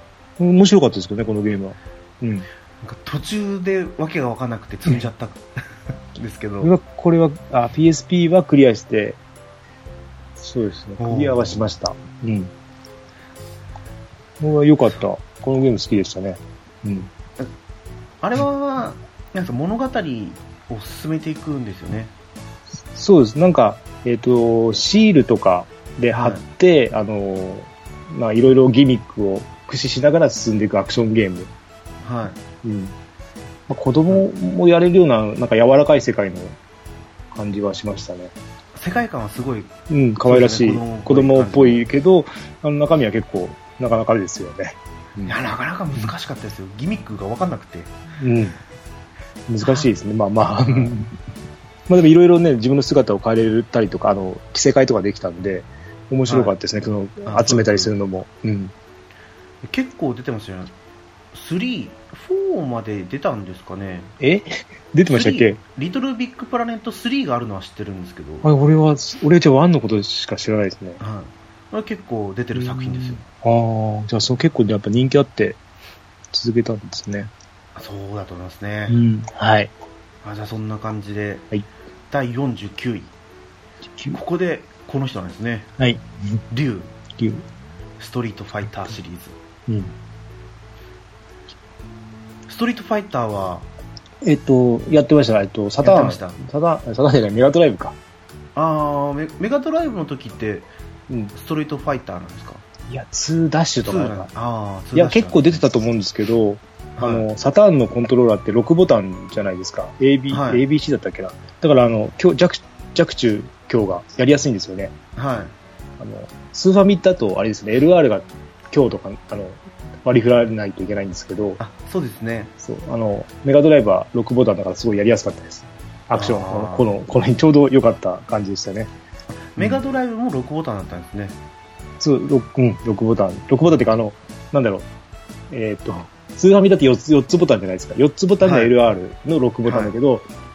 面白かったですけどね、このゲームは。うん。か途中でわけが分かんなくて積んじゃった、ん、ですけど、これは、これはあ、PSP はクリアして、そうですね、おークリアはしました。うん。これは良かった。このゲーム好きでしたね。うん。あれはなんか物語を進めていくんですよねそうです。なんか、えっ、と、シールとかで貼って、あのー、まあ、いろいろギミックを駆使しながら進んでいくアクションゲーム。はいうん。まあ、子供もやれるような、なんか柔らかい世界の感じはしましたね。世界観はすごいうん、可愛らしい、そうですね子子供供っっぽぽいいけど、あの中身は結構、なかなかですよね。うんいやなかなか難しかったですよギミックが分かんなくてうん、難しいですね、まあまあ。 まあでもいろいろね、自分の姿を変えれたりとか、あの、着せ替えとかできたんで、面白かったですね、そあの、集めたりするのも。うん。結構出てますよね34まで出たんですかねえ出てましたっけ3リトルビッグプラネット3があるのは知ってるんですけど、あ俺は、俺はじゃあワンのことしか知らないですね。はい、これ結構出てる作品ですよああ、じゃあそう結構やっぱ人気あって、続けたんですね。そうだと思いますね、ん。はい。あじゃあそんな感じで、はい第49位ここでこの人なんですねはい。竜理由。ストリートファイターシリーズうん。ストリートファイターはえっと、やってました。えっと、サタやっーてン。ましたサターン、サターンじゃない、メガドライブか。あーメメガドライブの時ってうん。ストリートファイターなんですかいや、2ダッシュとかツーなんあーいや、結構出てたと思うんですけど、あの、サターンのコントローラーって6ボタンじゃないですか。AB、はい ABC だったっけな。だから、あの、強弱、弱中強がやりやすいんですよね。はい。あの、スーファミだと、あれですね、LR が強とか、あの、割り振られないといけないんですけど、あ、そうですね。そう、あの、メガドライバー6ボタンだからすごいやりやすかったです。アクション、あこーの、この、この辺ちょうど良かった感じでしたね。メガドライブも6ボタンだったんですね。そう、6、うん、6ボタン。6ボタンっていうか、あの、なんだろう。えーっ、と、スーファミだって4つ、四つボタンじゃないですか。4つボタンがはい LR の6ボタンだけど、